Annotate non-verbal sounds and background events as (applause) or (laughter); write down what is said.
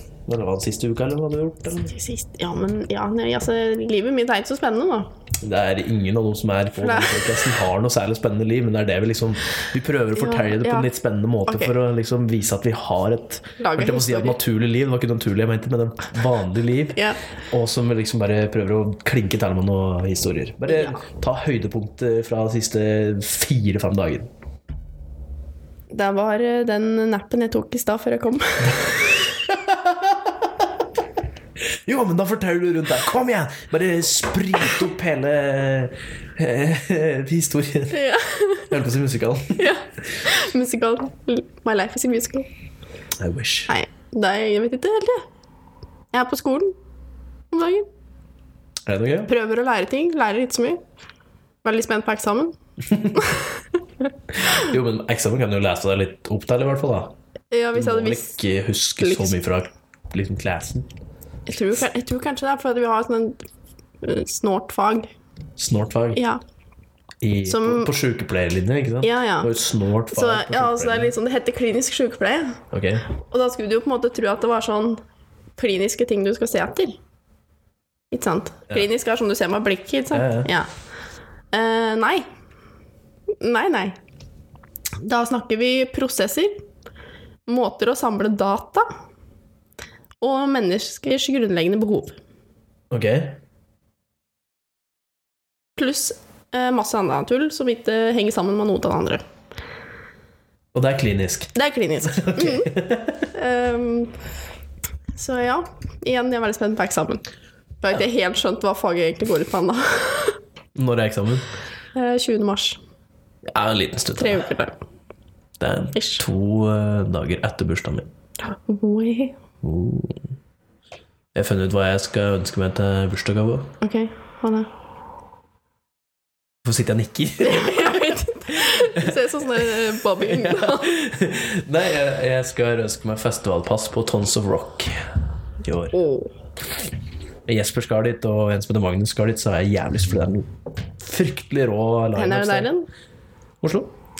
Eller hva den siste uka, eller hva du har gjort. Eller? Til sist. Ja, men ja, nei, altså, livet mitt er ikke så spennende, da. Det er ingen av dem som er på Nei. denne podcasten har noe særlig spennende liv, men det er det vi liksom Vi prøver å fortelle det på ja. en litt spennende måte Ok. for å liksom vise at vi har et Lager Jeg må si et historie. naturlig liv, det var ikke naturlig jeg mente, men et vanlig liv. Ja. Og som vi liksom bare prøver å klinke til med noen historier. Bare Ja. ta høydepunktet fra de siste fire-fem dager. Det var eh, den nappen jeg tok i stad før jeg kom. Jo, men da forteller du rundt der. Kom igjen! Bare sprit opp hele eh, (laughs) historien. ja. (laughs) Jeg holdt på å si musikalen. ja. Musical. My life is a musical. I wish. Nei, det er, jeg vet ikke helt, jeg. Jeg er på skolen om dagen. Er det noe gøy? Prøver å lære ting. Lærer ikke så mye. Veldig spent på eksamen. Jo, men eksamen kan du jo lese deg litt opp til, i hvert fall. da Ja, hvis Du jeg hadde må vel visst ikke huske så mye fra liksom, klassen. jeg tror, kan- jeg tror kanskje det er fordi vi har sånn eh, snålt fag. Snålt fag Ja. i, Som- på, på sykepleierlinja, ikke sant? Ja, ja. Det var jo et snålt fag Så, på ja, så det, er litt sånn, det heter klinisk sykepleie. sykepleierlinja. Ok. Og da skulle du jo på en måte tro at det var sånn kliniske ting du skal se etter. Ikke sant? Klinisk er sånn du ser med blikket, ikke sant? Ja. Eh, nei. Nei, nei. Da snakker vi prosesser, måter å samle data og menneskers grunnleggende behov. Ok. Pluss eh, masse annet tull som ikke henger sammen med noe av det andre. Og det er klinisk. Det er (laughs) klinisk. Mhm. Um, så ja, igjen, jeg er veldig spent på eksamen. Jeg har ikke helt skjønt hva faget egentlig går ut på ennå. (laughs) Når er eksamen? Eh, 20. mars. Ja, en liten stund. Tre uker til. Det er Ish. to eh, dager etter bursdagen min. Oi. Jeg har funnet ut hva jeg skal ønske meg til bursdagsgave. Ok, hva da? Hvorfor sitter jeg og nikker? Jeg vet ikke. Du ser sånn sånn der Bobby (laughs) Ungdal. (laughs) Nei, jeg, jeg skal ønske meg festivalpass på Tons of Rock i år. Åh. Jesper skal dit, og en som heter Magnus skal dit, så er jeg jævlig lyst, for det er noe fryktelig rå Hvor er lineup. det der der. den? Oslo.